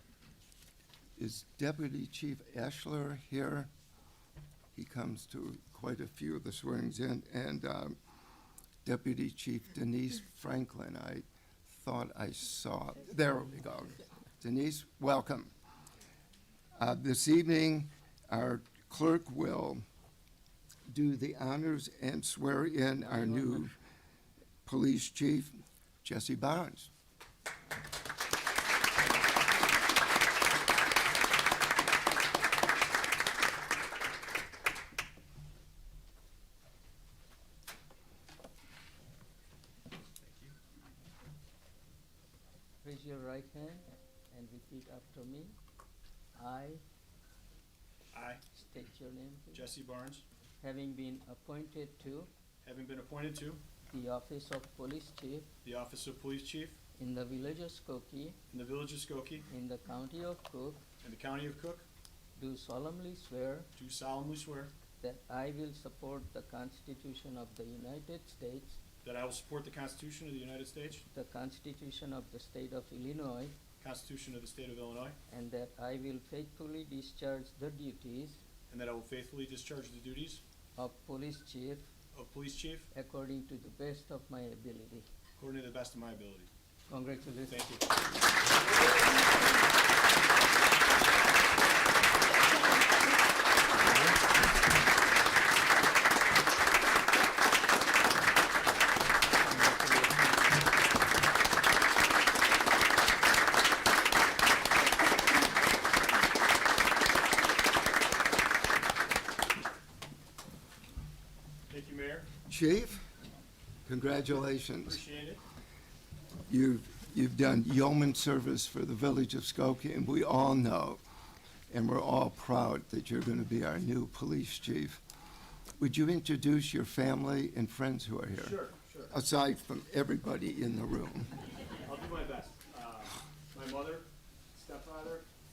Is Deputy Chief Ashler here? He comes to quite a few of the swearings in, and um, Deputy Chief Denise Franklin, I thought I saw, there we go. Denise, welcome. Uh, This evening, our clerk will do the honors and swear in our new police chief, Jesse Barnes. Raise your right hand and repeat after me. I I, state your name, please. Jesse Barnes, having been appointed to having been appointed to the office of police chief the Office of Police Chief in the village of Skokie, in the Village of Skokie in the county of Cook, in the County of Cook, do solemnly swear do solemnly swear That I will support the Constitution of the United States, that I will support the Constitution of the United States, the Constitution of the State of Illinois, Constitution of the State of Illinois, and that I will faithfully discharge the duties and that I will faithfully discharge the duties of Police Chief of Police Chief according to the best of my ability. according to the best of my ability. Congratulations. Thank you. Thank you, Mayor. Chief, congratulations. Appreciate it. You've, you've done yeoman service for the village of Skokie, and we all know, and we're all proud that you're going to be our new police chief. Would you introduce your family and friends who are here? Sure, sure. Aside from everybody in the room. I'll do my best. Uh, my mother, stepfather,